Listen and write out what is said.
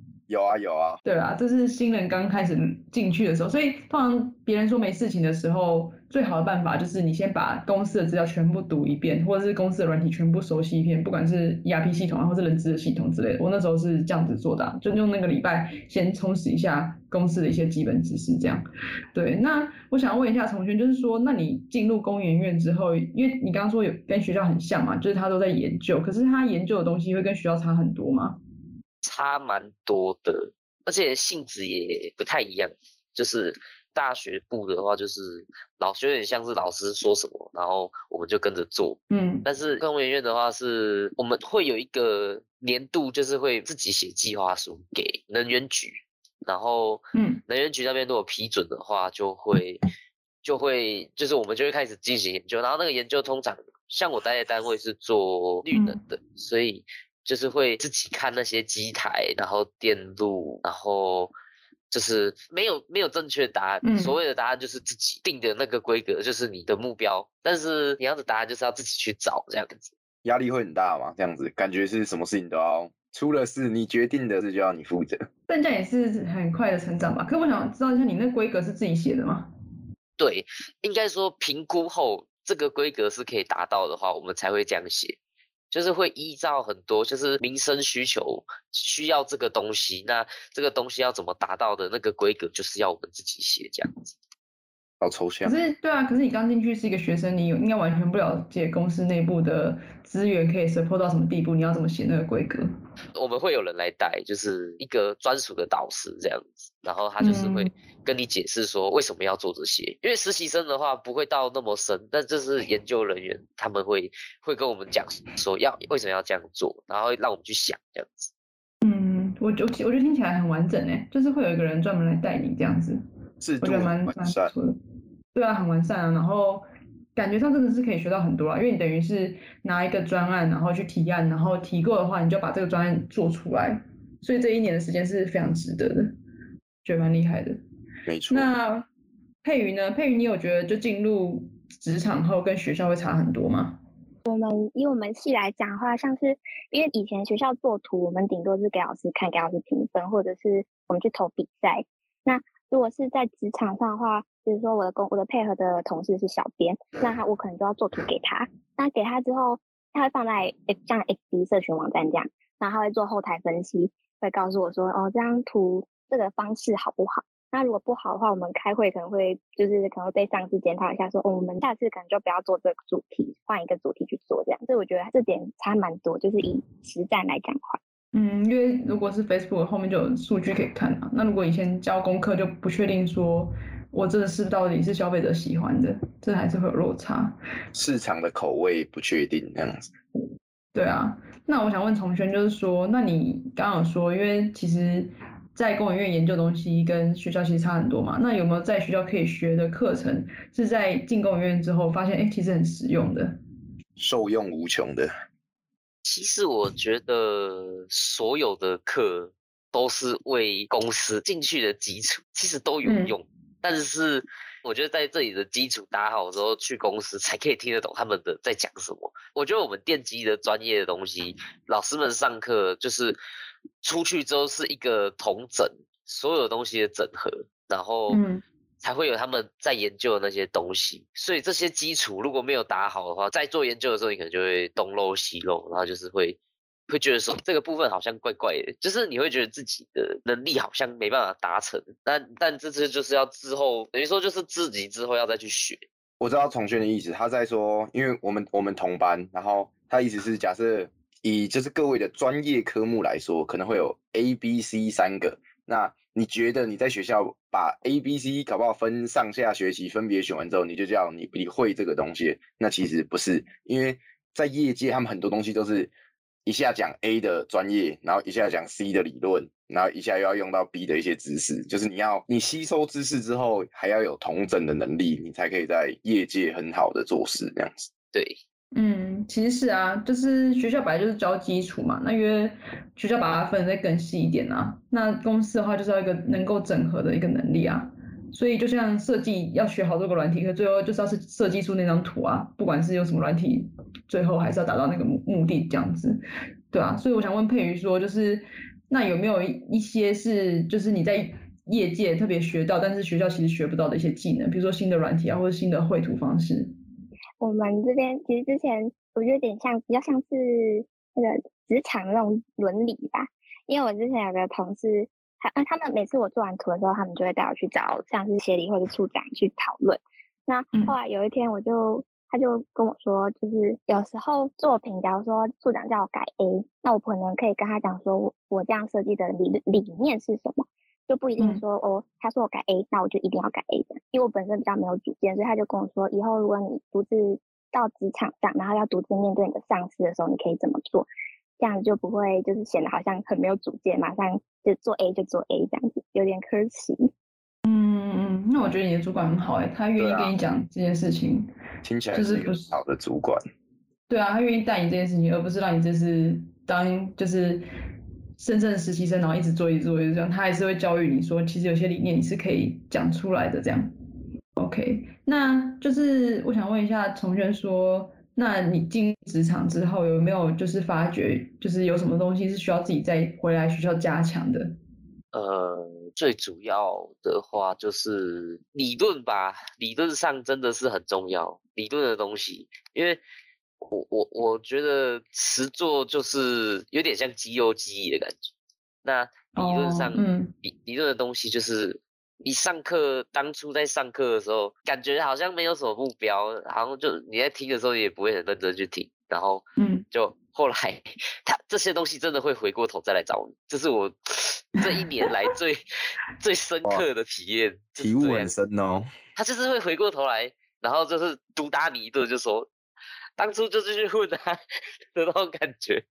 有啊有啊，对啊，这是新人刚开始进去的时候，所以通常别人说没事情的时候，最好的办法就是你先把公司的资料全部读一遍，或者是公司的软体全部熟悉一遍，不管是 ERP 系统啊，或是人资的系统之类的。我那时候是这样子做的啊，就用那个礼拜先充实一下公司的一些基本知识，这样。对，那我想问一下从轩，就是说，那你进入工研院之后，因为你刚刚说有跟学校很像嘛，就是他都在研究，可是他研究的东西会跟学校差很多吗？差蛮多的，而且性质也不太一样。就是大学部的话，就是老师有点像是老师说什么，然后我们就跟着做。嗯，但是工研院的话是，我们会有一个年度，就是会自己写计划书给能源局，然后嗯，能源局那边如果批准的话，就会就会就是我们就会开始进行研究，然后那个研究通常像我待的单位是做绿能的，嗯、所以。就是会自己看那些机台，然后电路，然后就是没有没有正确答案。嗯、所谓的答案就是自己定的那个规格，就是你的目标。但是你要的答案就是要自己去找这样子。压力会很大吗？这样子感觉是什么事情都要出了事，你决定的事就要你负责。但这样也是很快的成长吧？可是我想知道一下，你那规格是自己写的吗？对，应该说评估后这个规格是可以达到的话，我们才会这样写。就是会依照很多就是民生需求需要这个东西，那这个东西要怎么达到的那个规格，就是要我们自己写这样子。好抽象。可是对啊，可是你刚进去是一个学生，你应该完全不了解公司内部的资源可以 support 到什么地步，你要怎么写那个规格？我们会有人来带，就是一个专属的导师这样子，然后他就是会跟你解释说为什么要做这些。嗯、因为实习生的话不会到那么深，但这是研究人员他们会会跟我们讲说要为什么要这样做，然后让我们去想这样子。嗯，我我我觉得听起来很完整诶，就是会有一个人专门来带你这样子，我觉得蛮蛮不错的。对啊，很完善啊，然后感觉上真的是可以学到很多啊，因为你等于是拿一个专案，然后去提案，然后提过的话，你就把这个专案做出来，所以这一年的时间是非常值得的，觉得蛮厉害的。没错。那佩瑜呢？佩瑜，你有觉得就进入职场后跟学校会差很多吗？我们以我们系来讲的话，像是因为以前学校做图，我们顶多是给老师看，给老师评分，或者是我们去投比赛。那如果是在职场上的话，比如说我的工，我的配合的同事是小编，那他我可能就要做图给他。那给他之后，他会放在像 FB 社群网站这样，然后他会做后台分析，会告诉我说，哦，这张图这个方式好不好？那如果不好的话，我们开会可能会就是可能会被上司检讨一下说，哦，我们下次可能就不要做这个主题，换一个主题去做这样。所以我觉得这点差蛮多，就是以实战来讲的话。嗯，因为如果是 Facebook 后面就有数据可以看啊。那如果以前交功课就不确定说，我这个是到底是消费者喜欢的，这还是会有落差。市场的口味不确定这样子。对啊，那我想问从轩，就是说，那你刚刚有说，因为其实，在工研院研究东西跟学校其实差很多嘛。那有没有在学校可以学的课程，是在进工研院之后发现，哎，其实很实用的，受用无穷的。其实我觉得所有的课都是为公司进去的基础，其实都有用。嗯、但是我觉得在这里的基础打好之后，去公司才可以听得懂他们的在讲什么。我觉得我们电机的专业的东西，老师们上课就是出去之后是一个统整，所有东西的整合，然后。嗯才会有他们在研究的那些东西，所以这些基础如果没有打好的话，在做研究的时候，你可能就会东漏西漏，然后就是会会觉得说这个部分好像怪怪的，就是你会觉得自己的能力好像没办法达成，但但这次就是要之后等于说就是自己之后要再去学，我知道崇轩的意思，他在说，因为我们我们同班，然后他意思是假设以就是各位的专业科目来说，可能会有 A、B、C 三个。那你觉得你在学校把 A、B、C 搞不好分上下学期分别选完之后，你就叫你你会这个东西？那其实不是，因为在业界他们很多东西都是一下讲 A 的专业，然后一下讲 C 的理论。然后一下又要用到 B 的一些知识，就是你要你吸收知识之后，还要有统整的能力，你才可以在业界很好的做事这样子。对，嗯，其实是啊，就是学校本来就是教基础嘛，那因为学校把它分得再更细一点啊，那公司的话就是要一个能够整合的一个能力啊，所以就像设计要学好多个软体，可最后就是要是设计出那张图啊，不管是用什么软体，最后还是要达到那个目目的这样子，对啊，所以我想问佩瑜说，就是。那有没有一些是就是你在业界特别学到，但是学校其实学不到的一些技能，比如说新的软体啊，或者新的绘图方式？我们这边其实之前我觉得有点像，比较像是那个职场那种伦理吧。因为我之前有个同事，他他们每次我做完图的时候，他们就会带我去找像是协理或者处长去讨论。那后来有一天我就。他就跟我说，就是有时候作品，假如说处长叫我改 A，那我可能可以跟他讲说，我我这样设计的理理念是什么，就不一定说哦，他说我改 A，那我就一定要改 A 的，因为我本身比较没有主见，所以他就跟我说，以后如果你独自到职场上，然后要独自面对你的上司的时候，你可以怎么做，这样就不会就是显得好像很没有主见，马上就做 A 就做 A 这样子，有点可惜。嗯嗯，那我觉得你的主管很好哎、欸，他愿意跟你讲这件事情，听起来就是个好的主管。对啊，他愿意带你这件事情，而不是让你就是当就是深圳实习生，然后一直做一直做一直这样，他还是会教育你说，其实有些理念你是可以讲出来的这样。OK，那就是我想问一下崇轩说，那你进职场之后有没有就是发觉，就是有什么东西是需要自己再回来学校加强的？呃。最主要的话就是理论吧，理论上真的是很重要，理论的东西，因为我我我觉得词作就是有点像肌肉记忆的感觉。那理论上，理、哦、理论的东西就是你上课当初在上课的时候，感觉好像没有什么目标，好像就你在听的时候也不会很认真去听，然后嗯，就后来他这些东西真的会回过头再来找你，这是我。这一年来最最深刻的体验，体悟很深哦。他就是会回过头来，然后就是毒打你一顿，就说当初就是去混啊 的那种感觉。